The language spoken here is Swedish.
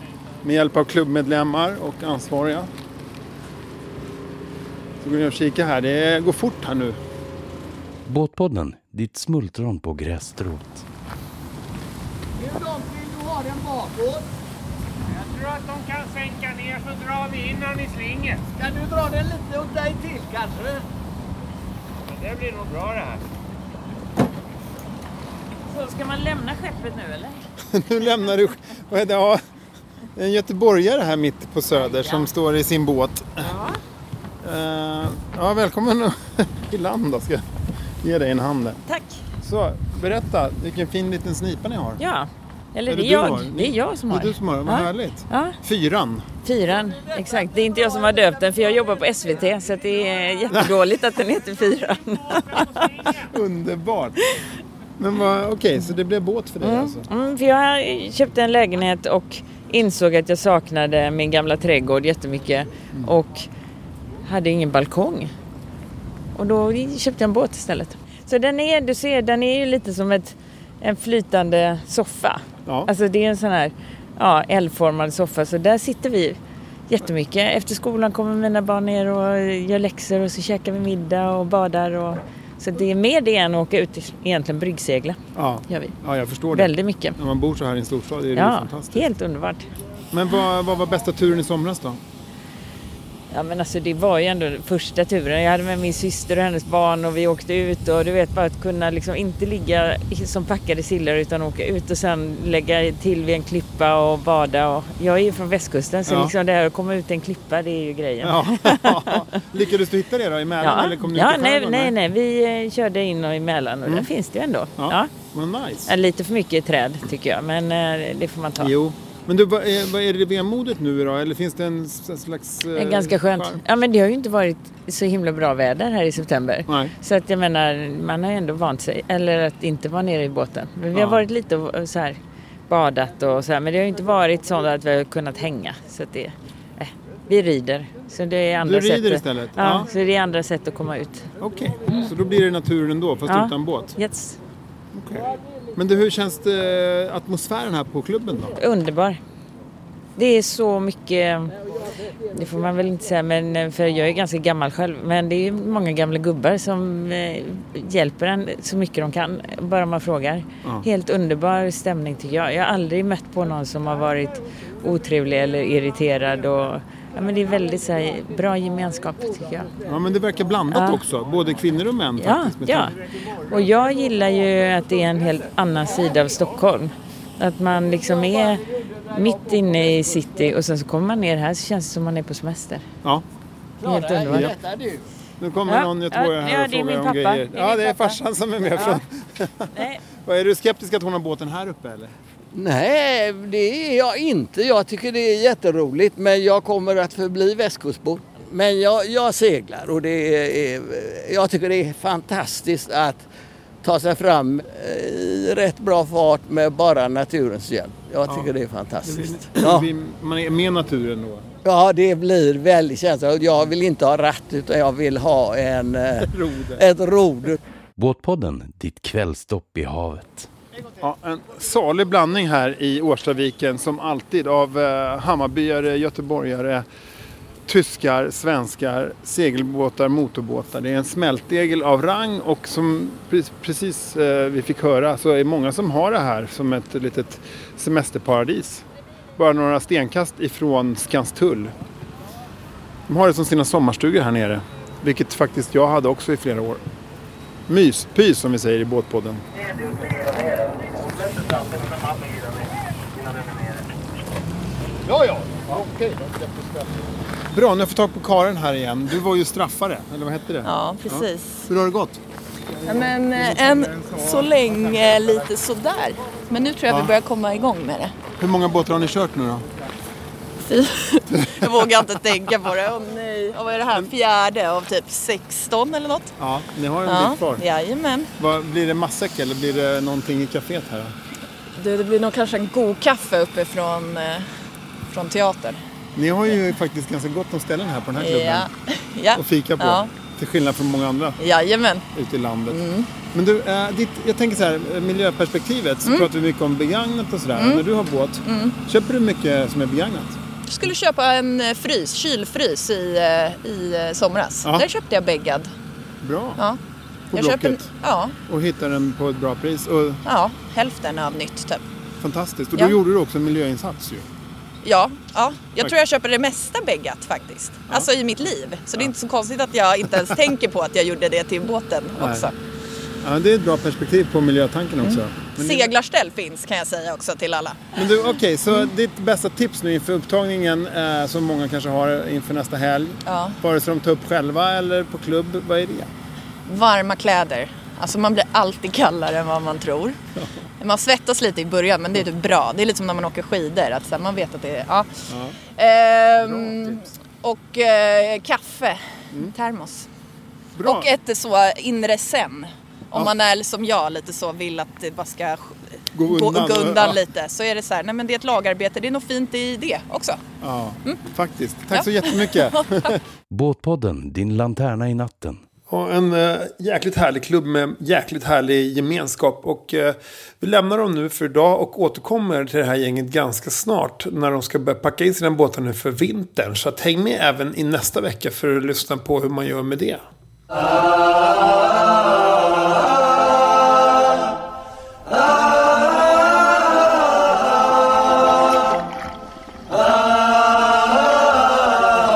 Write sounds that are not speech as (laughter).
med hjälp av klubbmedlemmar och ansvariga. Så går vi och kika här. Det går fort här nu. Båtpodden, ditt smultron på grässtrået. Hur långt vill du ha den bakåt? Jag tror att de kan sänka ner så drar vi in han i slinget. Kan du dra den lite åt dig till kanske? Det blir nog bra det här. Ska man lämna skeppet nu eller? Nu lämnar du... Vad är det? Ja, en göteborgare här mitt på Söder som står i sin båt. Ja, ja välkommen i land då. Ska jag ge dig en hand där. Tack. Så, berätta. Vilken fin liten snipa ni har. Ja, eller Är det det är du har? jag. Ni- Det är jag som Det är du har. som har den. Vad härligt. Ja. Fyran. Fyran, exakt. Det är inte jag som har döpt den för jag jobbar på SVT så att det är jättedåligt att den heter Fyran. (laughs) Underbart. Men vad... Okej, så det blev båt för dig alltså? Mm, för jag köpte en lägenhet och insåg att jag saknade min gamla trädgård jättemycket och hade ingen balkong. Och då köpte jag en båt istället. Så den är, du ser, den är ju lite som ett, en flytande soffa. Alltså det är en sån här ja, L-formad soffa, så där sitter vi jättemycket. Efter skolan kommer mina barn ner och gör läxor och så käkar vi middag och badar. Och, så det är mer det än att åka ut egentligen bryggsegla. Ja. Gör vi. ja, jag förstår det. Väldigt mycket. När man bor så här i en storstad är det ju Ja, fantastiskt. helt underbart. Men vad, vad var bästa turen i somras då? Ja men alltså det var ju ändå första turen. Jag hade med min syster och hennes barn och vi åkte ut och du vet bara att kunna liksom inte ligga som packade sillar utan åka ut och sen lägga till vid en klippa och bada. Och jag är ju från västkusten så Ja. liksom det här att komma ut till en klippa det är ju grejen. Ja. (laughs) Lyckades du hitta det då i Mälaren eller kom ni ut ja i nej, skärgården? Mm. nej, nej, vi eh, körde in och i Mälaren och där finns det ju ändå. Ja. Men nice. Ja, Lite för mycket träd tycker jag men eh, det får man ta. Jo. Men du, vad är, vad är det vemodigt nu då? Eller finns det en s- en slags... Det är eh, ganska skönt. charm? Ja, men det har ju inte varit så himla bra väder här i september. Nej. Så att jag menar, man har ju ändå vant sig. Eller att inte vara nere i båten. Men vi Ja. har varit lite och så här badat och så här. Men det har ju inte varit så att vi har kunnat hänga. Så att det, eh, vi rider. Så det är andra rider sätt. att- istället? Ja, Ja. så det är andra sätt att komma ut. Okej, så då blir det naturen ändå fast Ja. utan båt? Yes. Okej. Men du, hur känns det, eh, atmosfären här på klubben då? Underbar. Det är så mycket, det får man väl inte säga, men eh, för jag är ganska gammal själv, men det är många gamla gubbar som eh, hjälper en så mycket de kan, bara man frågar. Ja. Helt underbar stämning tycker jag. Jag har aldrig mött på någon som har varit otrevlig eller irriterad. Och, ja, men det är väldigt så här, bra gemenskap tycker jag. Ja, men det verkar blandat Ja. också. Både kvinnor och män Ja, faktiskt. med ja. tanke- Och jag gillar ju att det är en helt annan sida av Stockholm. Att man liksom är mitt inne i city och sen så kommer man ner här så känns det som man är på semester. Ja. Det är Helt underbart. Nu kommer Ja, någon göteborgare ja, här ja, och det är frågar min om pappa. grejer. Det är Ja, min det är pappa. farsan som är med Ja. från... (laughs) Vad Är du skeptisk att hon har båten här uppe eller? Nej, det är jag inte. Jag tycker det är jätteroligt men jag kommer att förbli västkustbo. Men jag, jag seglar och det är, jag tycker det är fantastiskt att ta sig fram eh, i rätt bra fart med bara naturens hjälp. Jag tycker det är fantastiskt. Det blir- Ja. blir- Man är med naturen då. Ja, det blir väldigt känsligt. Och Jag vill inte ha ratt utan jag vill ha en, eh, roder. ett roder. Båtpodden, ditt kvällstopp i havet. Ja, en salig blandning här i Årstaviken som alltid av eh, Hammarbyare, göteborgare, tyskar, svenskar, segelbåtar, motorbåtar. Det är en smältdegel av rang och som pre- precis eh, vi fick höra så är många som har det här som ett litet semesterparadis. Bara några stenkast ifrån Skanstull. De har det som sina sommarstugor här nere, vilket faktiskt jag hade också i flera år. Myspys som vi säger i Båtpodden. Ja, ja. Okej, då släpper vi straffen. Bra, nu har jag fått tag på Karin här igen. Du var ju straffare, eller vad hette det? Ja, precis. Hur har det gått? Ja, Men eh, än så länge eh, lite sådär. Men nu tror jag Ja. vi börjar komma igång (laughs) med det. Hur många båtar har ni kört nu då? Jag vågar inte tänka på det. Åh nej. Och vad är det här? Fjärde av typ 16 eller något? Ja, ni har en bit kvar. jajamän. Vad, blir det matsäck eller blir det någonting i kaféet här? Då? Du, det blir nog kanske en god kaffe uppe från, eh, från teatern. Ni har ju faktiskt ganska gott om ställen här på den här klubben. Ja. Ja. Och fika på. Ja. Mm. Till skillnad från många andra Jajamän. ute i landet. Men du, eh, ditt, jag tänker så här, eh, miljöperspektivet så pratar vi mycket om begagnat och sådär. Mm. När du har båt, Mm. köper du mycket som är begagnat? Jag skulle köpa en eh, frys, kylfrys i, eh, i eh, somras. Ja. Där köpte jag bäggad. Bra, Ja. på jag köpte en, Blocket. ja, Och hittar den på ett bra pris. Och, ja, hälften av nytt typ. fantastiskt. Och Ja. då gjorde du också en miljöinsats ju. Ja, ja. jag Tack. tror jag köper det mesta bäggat faktiskt. Alltså i mitt liv. Så det är inte så konstigt att jag inte ens tänker på att jag gjorde det till båten också. Nej. Ja, det är ett bra perspektiv på miljötanken också. Mm. Men, det- Seglarställ finns kan jag säga också till alla. men du, okej, så ditt bästa tips nu inför upptagningen eh, som många kanske har inför nästa helg. Ja. Vare sig de tar upp själva eller på klubb, vad är det? Varma kläder. Alltså man blir alltid kallare än vad man tror. Man svettas lite i början men det är typ bra. Det är lite som när man åker skidor. Att så här, man vet att det är... Ja. Ehm, och Mm. eh, kaffe. Termos. Och ett så inre sen. Om man är som jag lite så vill att det bara ska sk- Gå gå- undan. gå Ja. undan lite så är det så här, nej men det är ett lagarbete, det är nog fint i det också. Ja, faktiskt. Tack Mm. Ja. (laughs) så jättemycket. Båtpodden, din lanterna i natten. Och en eh, jäkligt härlig klubb med jäkligt härlig gemenskap. Och eh, vi lämnar dem nu för idag och återkommer till det här gänget ganska snart. När de ska börja packa in sina båtar nu för vintern. Så att häng med även i nästa vecka för att lyssna på hur man gör med det.